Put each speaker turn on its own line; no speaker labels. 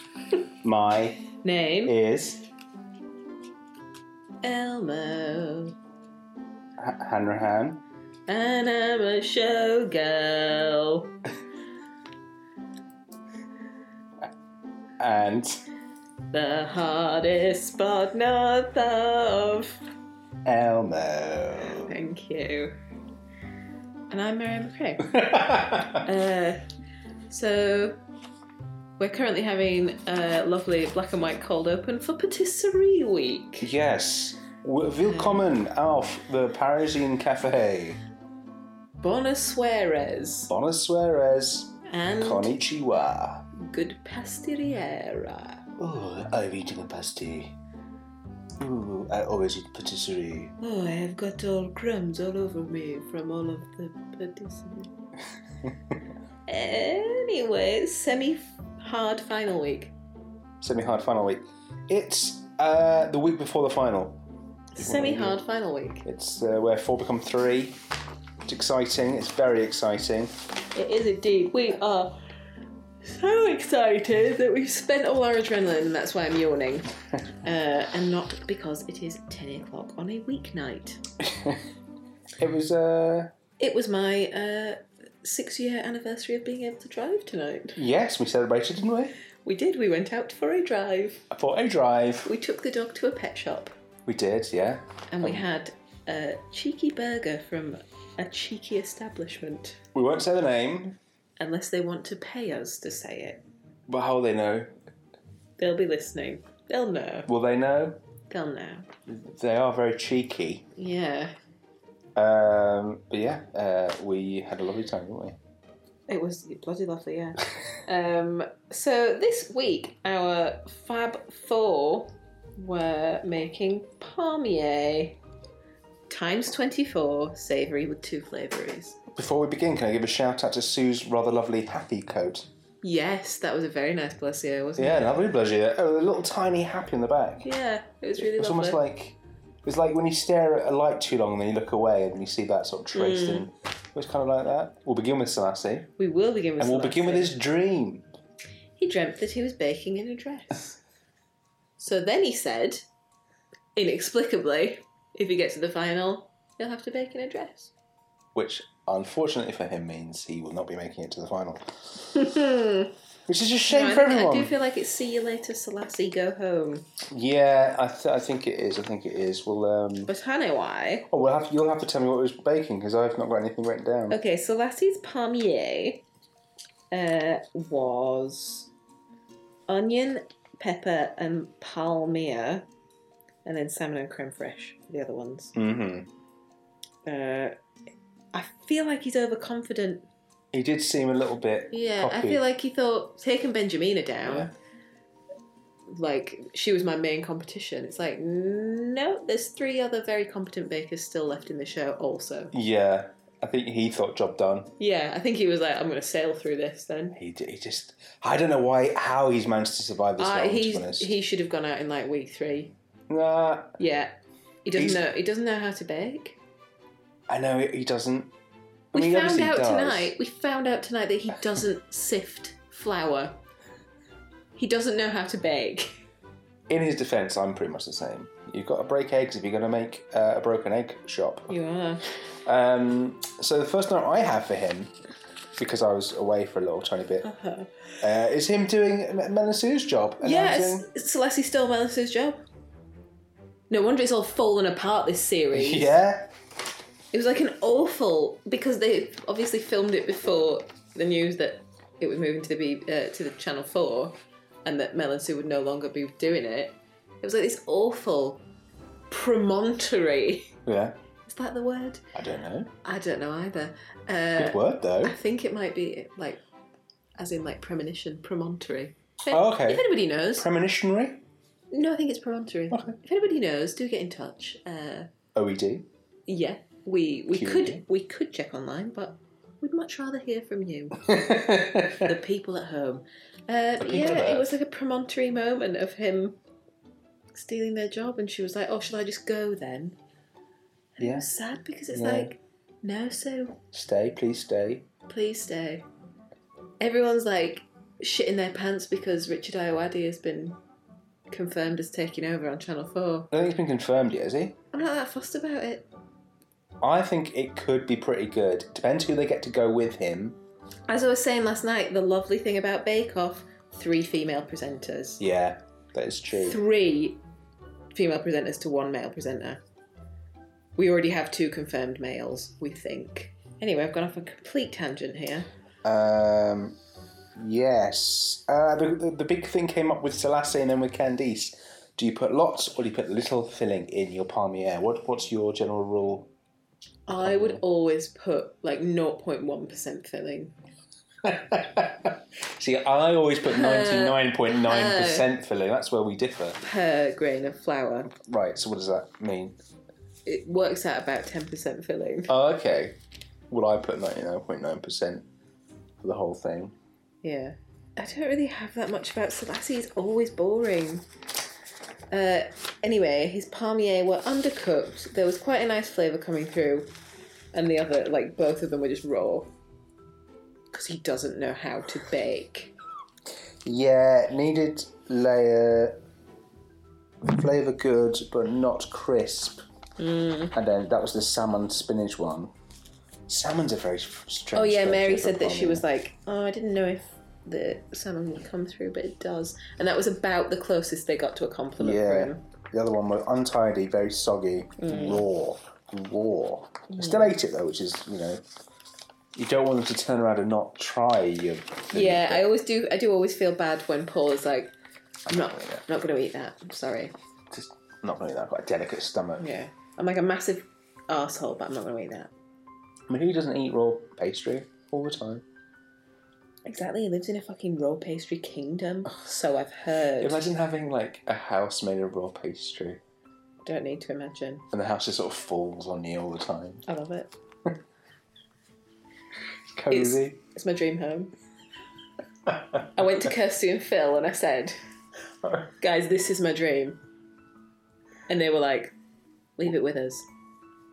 my
Name
ears.
Elmo.
H- Hanrahan.
And I'm a showgirl.
And
The hardest but not of.
Elmo.
Thank you. And I'm Mary McCray.
yeah,
Uh, so we're currently having a lovely black and white cold open for patisserie week.
yes. W- Willkommen auf the Parisian Cafe.
Bonassueres
Bonassueres.
and
Konnichiwa.
good pastiriera.
Oh, I'm eating a pasty. Ooh, I always eat patisserie.
Oh, I have got all crumbs all over me from all of the patisserie. anyway, semi hard final week.
Semi hard final week. It's uh, the week before the final.
Semi hard final week.
It's uh, where four become three. It's exciting. It's very exciting.
It is indeed. We are so excited that we've spent all our adrenaline, and that's why I'm yawning. Uh, and not because it is 10 o'clock on a weeknight.
It was. Uh,
It was my uh, six year anniversary of being able to drive tonight.
yes, we celebrated, didn't we?
We did, we went out for a drive.
For a drive.
We took the dog to a pet shop
We did. Yeah.
and we had a cheeky burger from a cheeky establishment.
We won't say the name,
Unless they want to pay us to say it,
but how will they know?
they'll be listening. They'll know.
Will they know?
They'll know.
They are very cheeky.
Yeah.
Um, but yeah, uh, we had a lovely time, didn't we?
It was bloody lovely, yeah. um, so this week, our Fab Four were making palmier times 24 savoury with two flavourings.
Before we begin, can I give a shout out to Sue's rather lovely happy coat?
Yes, that was a very nice glacier, wasn't
Yeah,
it?
lovely blusher. Oh, a little tiny happy in the back.
Yeah, it was really
It was
lovely.
almost like it was like when you stare at a light too long and then you look away and you see that sort of traced
Mm.
in. It was kind of like that. We'll begin with Selassie.
we will begin with
And we'll
Selassie.
begin with his dream.
He dreamt that he was baking in a dress. so then he said, inexplicably, if you get to the final, you'll have to bake in a dress.
Which unfortunately for him means he will not be making it to the final. Which is a
No,
shame
I
for
think-
everyone.
I do feel like it's see you later, Selassie, go home.
Yeah, I, th- I think it is. I think it is. Well, um,
But anyway,
oh, we'll have you'll have to tell me what it was baking because I've not got anything written down.
okay, Selassie's palmier uh, was onion, pepper, and palmia, and then salmon and creme fraiche, for the other ones.
Mm-hmm.
Uh, I feel like he's overconfident.
He did seem a little bit.
Yeah, I
cocky.
feel like he thought taking Benjamina down.
Yeah.
Like she was my main competition. It's like no, there's three other very competent bakers still left in the show. Also,
Yeah, I think he thought job done.
Yeah, I think he was like, I'm going to sail through this then.
He, d- he just I don't know why how he's managed to survive this
Uh,
long. To be
he's,
honest,
he should have gone out in like week three.
nah,
Yeah, he doesn't
He's-
know. He doesn't know how to bake.
I know he doesn't. I
We
mean, he
found
obviously
out
does.
tonight. We found out tonight that he doesn't sift flour. He doesn't know how to bake.
In his defence, I'm pretty much the same. You've got to break eggs if you're going to make uh, a broken egg shop.
You are.
Um, so the first note I have for him, because I was away for a little tiny bit,
Uh-huh.
uh, is him doing M- Mel and Sue's job.
Yes,
announcing-
Celeste stole Melissa's job. No wonder it's all fallen apart. This series.
Yeah.
It was like an awful because they obviously filmed it before the news that it was moving to the B, uh, to the Channel Four, and that Mel and Sue would no longer be doing it. It was like this awful promontory.
Yeah.
Is that the word?
I don't know.
I don't know either. Uh,
Good word though.
I think it might be like, as in like premonition, promontory. If-
Oh, okay.
If anybody knows,
Premonitionary.
no, I think it's promontory.
Okay.
If anybody knows, do get in touch. Uh,
OED.
Yeah, we we
Q&A.
could we could check online, but we'd much rather hear from you, the people at home. Uh, but
people
yeah,
at
it
home.
was like a promontory moment of him stealing their job, and she was like, "Oh, shall I just go then?" And it
Yeah.
was sad because it's
Yeah.
like, no, so
Stay, please stay.
please stay. Everyone's like shitting their pants because Richard Iowadi has been confirmed as taking over on Channel 4.
I don't think it's been confirmed yet, has he?
I'm not that fussed about it.
I think it could be pretty good. Depends who they get to go with him.
As I was saying last night, the lovely thing about Bake Off three female presenters.
Yeah, that is true.
Three female presenters to one male presenter. We already have two confirmed males, we think. Anyway, I've gone off a complete tangent here.
Um, yes. Uh, the, the, the big thing came up with Selassie and then with Candice. Do you put lots or do you put little filling in your palmier? What What's your general rule?
I would always put like 0.1% filling.
See, I always put 99.9% filling. That's where we differ.
per grain of flour.
Right, so what does that mean?
It works out about 10% filling.
Oh, okay. Well, I put 99.9% for the whole thing.
Yeah. I don't really have that much about Selassie. He's always boring. Uh, anyway, his palmier were undercooked. There was quite a nice flavour coming through. And the other, like, both of them were just raw. Because he doesn't know how to bake.
Yeah, needed layer, flavour good, but not crisp.
Mm.
And then that was the salmon spinach one. Salmon's a very f- strange.
Oh, yeah,
structure
Mary
for
said that she
ramen.
was like, oh, I didn't know if the salmon would come through, but it does. And that was about the closest they got to a compliment
Yeah.
from him.
The other one was untidy, very soggy,
Mm.
raw, raw. I Still ate it though, which is you know, you don't want them to turn around and not try your. food,
Yeah,
but-
I always do. I do always feel bad when Paul is like, "I'm not, I'm not going to eat that." I'm sorry.
just not really that. I've got a delicate stomach.
Yeah, I'm like a massive asshole, but I'm not going to eat that.
I mean, who doesn't eat raw pastry all the time?
Exactly. He lives in a fucking raw pastry kingdom, so I've heard.
Imagine having like a house made of raw pastry,
Don't need to imagine.
and the house just sort of falls on you all the time.
I love it.
Cozy.
It's my dream home. I went to Kirsty and Phil and I said, "Guys, this is my dream," and they were like, "Leave it with us."